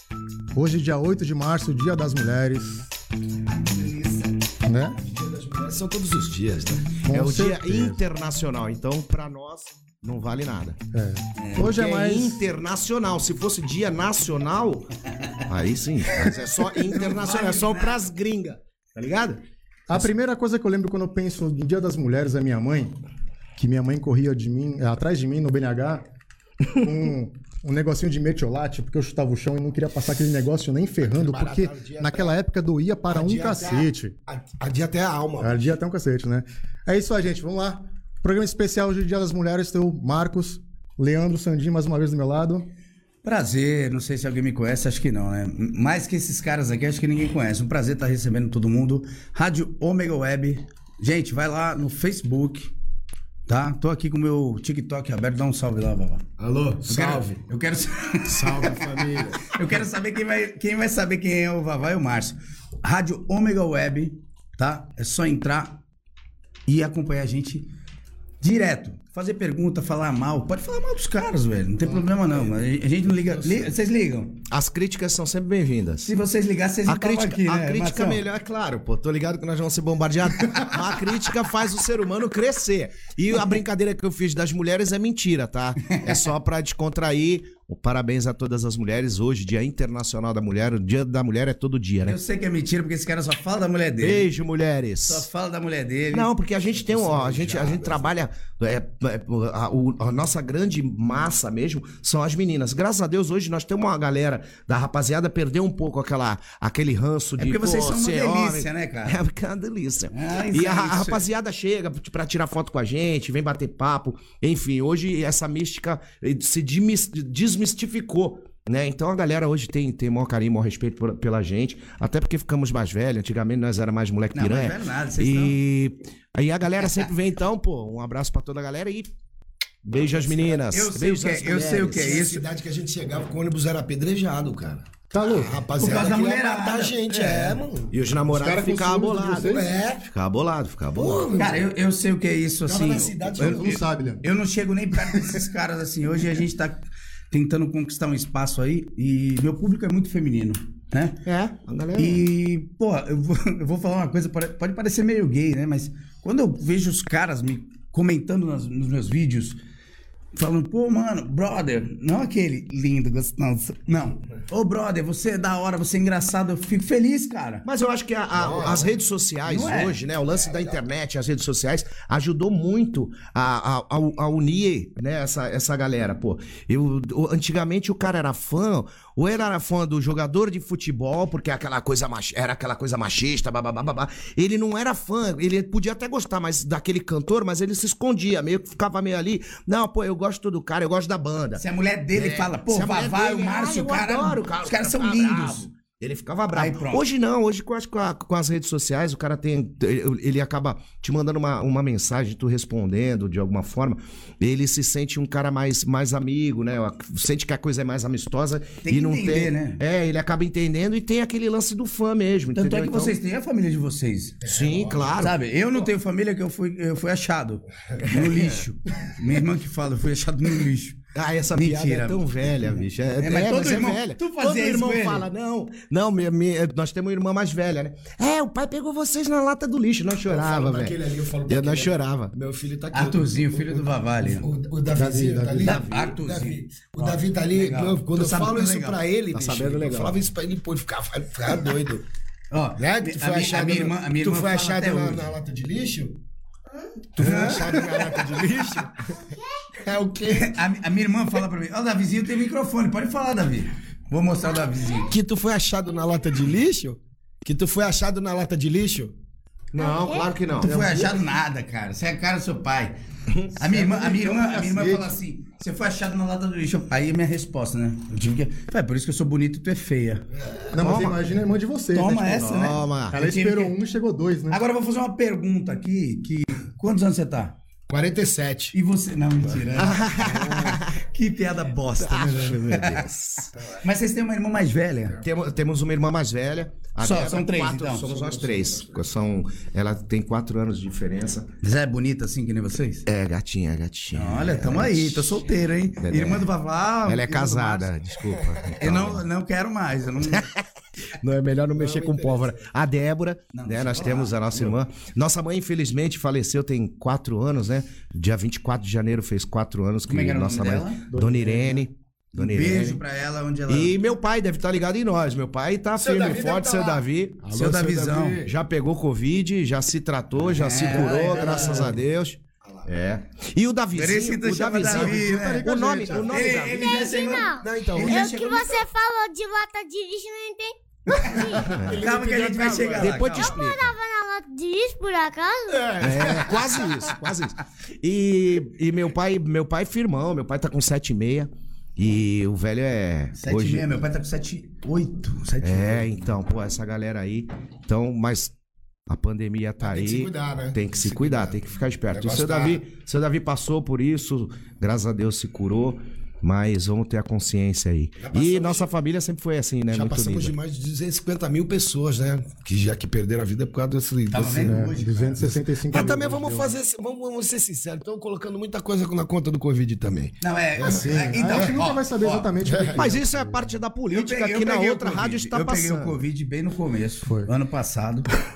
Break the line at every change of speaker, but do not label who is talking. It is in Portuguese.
Hoje, dia 8 de março, Dia das Mulheres. Né?
São todos os dias, né?
Com
é o
certeza.
dia internacional, então pra nós não vale nada.
É. Hoje é
Porque
mais.
internacional. Se fosse dia nacional, aí sim. Mas é só internacional, é só pras gringas. Tá ligado?
A primeira coisa que eu lembro quando eu penso no Dia das Mulheres é minha mãe, que minha mãe corria de mim, atrás de mim no BNH, com um negocinho de metiolate, porque eu chutava o chão e não queria passar aquele negócio nem ferrando, porque naquela época doía para um
Adia até a-
cacete.
a- Adia até a alma.
Ardia até um cacete, né? É isso aí, gente. Vamos lá. Programa especial hoje, Dia das Mulheres. Tem o Marcos, Leandro Sandin, mais uma vez do meu lado.
Prazer, não sei se alguém me conhece, acho que não, né? Mais que esses caras aqui, acho que ninguém conhece. Um prazer estar recebendo todo mundo. Rádio Omega Web. Gente, vai lá no Facebook, tá? Tô aqui com o meu TikTok aberto, dá um salve lá, Vavá.
Alô,
Eu quero- Eu quero,
Salve, família.
eu quero saber quem vai, quem vai saber quem é o Vavá e o Márcio. Rádio Omega Web, tá? É só entrar e acompanhar a gente direto. Fazer pergunta, falar mal. Pode falar mal dos caras, velho. Não tem problema não. mas A gente não liga. li- Vocês ligam?
As críticas são sempre bem-vindas.
Se vocês ligassem, vocês
A
não
crítica,
aqui,
a
né,
crítica
Marcelo?
melhor, é claro, pô. Tô ligado que nós vamos ser bombardeados. A crítica faz o ser humano crescer. E a brincadeira que eu fiz das mulheres é mentira, tá? É só pra descontrair. Parabéns a todas as mulheres. Hoje, Dia Internacional da Mulher. O Dia da Mulher é todo dia, né?
Eu sei que é mentira, porque esse cara só fala da mulher dele.
Beijo, mulheres.
Só fala da mulher dele.
Não, porque a gente tem um, ó, a gente, a gente trabalha é, a, o- a nossa grande massa mesmo são as meninas. Graças a Deus hoje nós temos uma galera da rapaziada perdeu um pouco aquela aquele ranço de
É porque vocês são uma
ser
delícia,
homem.
né, cara?
É porque é uma delícia.
Ah,
e a,
é
a rapaziada chega pra tirar foto com a gente, vem bater papo. Enfim, hoje essa mística eh, se desmistificou. Né? Então a galera hoje tem, tem maior carinho, maior respeito por- pela gente. Até porque ficamos mais velhos. Antigamente nós era mais moleque
Não,
piranha.
mais velho nada, vocês
e aí a galera sempre vem, então, pô, um abraço pra toda a galera e beijo às meninas.
Eu sei
beijo
o que é-
às
eu sei o que é isso.
cidade que a gente chegava com o ônibus era apedrejado, cara.
Tá louco?
A rapaziada
da mulherada.
matar a gente, é, mano.
E os
Os
namorados ficavam bolados.
É.
Ficava bolado, ficava bolado.
Cara, eu, eu sei o que é isso, assim.
na cidade,
eu,
não
eu-
sabe, Leandro.
eu não chego nem perto desses caras, assim. Hoje a gente tá tentando conquistar um espaço aí e meu público é muito feminino, né?
É, a galera.
E, porra, eu vou, eu vou falar uma coisa, pode pode parecer meio gay, né? Mas quando eu vejo os caras me comentando nas- nos meus vídeos, falando, pô, mano, brother, não aquele lindo, gostoso. Não. Ô, brother, você é da hora, você é engraçado, eu fico feliz, cara.
Mas eu acho que a- a- as redes sociais
Não é.
hoje, né? O lance da internet, as redes sociais, ajudou muito a, a- a- a unir né, essa, essa galera, pô. Eu, o- antigamente o cara era fã, ou ele era fã do jogador de futebol, porque aquela coisa mach- era aquela coisa machista, babá, babá. Ele não era fã, ele podia até gostar mais daquele cantor, mas ele se escondia, meio que ficava meio ali. Não, pô, eu gosto do cara, eu gosto da banda.
Se a mulher dele
É,
fala, pô, Vavá e o
dele,
Márcio,
"Ah,
o
eu
cara,
adoro, cara,
os caras
cara
são
ficava
lindos.
bravo. Ele ficava bravo. Hoje não, hoje com as, com, as redes sociais, o cara tem. Ele acaba te mandando uma, uma mensagem, tu respondendo de alguma forma. Ele se sente um cara mais, mais amigo, né? Sente que a coisa é mais amistosa
Tem
e
que
não
entender,
tem.
né?
É, ele acaba entendendo e tem aquele lance do fã mesmo.
Tanto é
entendeu?
que
Então-
vocês têm a família de vocês.
Sim, claro.
Sabe, eu não tenho família que eu fui, eu fui achado no lixo. Minha irmã que fala, eu fui achado no lixo.
Ah, essa
Mentira.
piada é tão velha, bicho. É,
É, mas
é,
todo
mas é
irmão-
velha.
tu fazia
todo irmão fala, não. Não, minha- minha- nós temos uma irmã mais velha, né? É, o pai pegou vocês na lata do lixo. Nós chorava, velho.
ali, eu falo
Eu nós
ali.
chorava.
Meu filho tá aqui.
Arthurzinho, filho do Vavá ali.
O, o Davizinho
Davi,
tá ali?
Davi.
O
Arthurzinho.
Davi, o Davi tá ali.
legal.
quando eu falo isso
legal.
pra ele,
Tá
bicho,
sabendo
eu
legal.
falava isso pra ele, pô, ele ficava, ficava doido.
Ó,
Né? Tu foi
a
achado,
minha irmã, a minha
tu
irmã
foi achado na, na lata de lixo? Tu foi achado na lata de lixo? É o quê?
A, a minha irmã fala pra mim, ó, o Davizinho tem microfone, pode falar, Davi. Vou mostrar o Davizinho.
Que tu foi achado na lata de lixo? Que tu foi achado na lata de lixo?
Não, claro que não.
Tu foi achado nada, cara. Você é a cara do seu pai. A minha irmã, a minha irmã, a minha irmã fala assim: Você foi achado na lata do lixo. Aí a minha resposta, né? Eu tive que. É por isso que eu sou bonito e tu é feia.
Não, mas imagina a irmã de vocês.
Toma
né? Tipo,
essa, né?
Toma.
Ela esperou
que-
um e chegou dois, né?
Agora eu vou fazer uma pergunta aqui. Que... Quantos anos você tá?
47.
E você. Não, mentira. que piada bosta, né?
Meu Deus.
Mas vocês têm uma irmã mais velha?
Temos, temos uma irmã mais velha. A
Só, são três,
quatro,
então?
Somos nós três. São, ela tem quatro anos de diferença.
Mas é bonita assim que nem vocês?
É, gatinha, gatinha.
Olha, tamo aí, tô solteiro, hein?
Ela é-
Irmã do Vavá.
Ela é casada, desculpa.
Eu
Então,
não, não quero mais. Eu não...
Não é melhor não mexer com pólvora. A Débora,
Não,
né? Nós
eu
temos a nossa irmã. Nossa mãe, infelizmente, faleceu tem quatro anos, né? Dia 24 de janeiro fez quatro anos que
Como é que era o
nossa
nome
mãe.
dela?
Dona Irene.
Um
Dona
beijo
Irene.
pra ela, onde ela.
E meu pai deve estar ligado em nós. Meu pai tá
Seu
firme
Davi
e forte,
tá
seu. Davi.
Alô,
Seu Davizão.
Davi.
Já pegou Covid, já se tratou, já se curou,
é,
graças a Deus. É. E o Davizinho, o Davizinho,
Davi, né?
o nome, o nome
Ele,
Davi.
ele já chegou.
Não.
Não, então.
Ele
O que você falou de lata de lixo não entendi.
Calma que a gente vai chegar lá.
Depois te
calma.
explico.
Tava na lata de lixo, por acaso?
É, quase isso, quase isso. E, e meu pai, meu pai é firmão, meu pai tá com 7,6 e o velho é
Sete
hoje
meia, meu pai tá com sete, oito, sete
É, então, pô, essa galera aí. Então, mas a pandemia tá
Tem
aí.
que se cuidar, né?
Tem que se cuidar, tem que ficar esperto. E o
negócio
seu
tá-
Davi, seu Davi passou por isso, graças a Deus se curou, mas vamos ter a consciência aí. E nossa família sempre foi assim, né?
Já
Muito
passamos
unida.
de mais de 250 mil pessoas, né? Que já que perderam a vida por causa desse.
Tava
desse-
vendo
É,
hoje,
265
Mas
mil,
também
né?
vamos fazer, esse- vamos, vamos ser sinceros, estão colocando muita coisa na conta do Covid também.
Não, é. é,
Então,
então,
a gente nunca
ó,
vai saber
ó,
exatamente o que que
Mas
é.
isso é parte da
eu
política
peguei- eu
que na outra
Covid.
rádio está
Eu peguei o
passando.
Covid bem no começo,
Foi.
ano passado.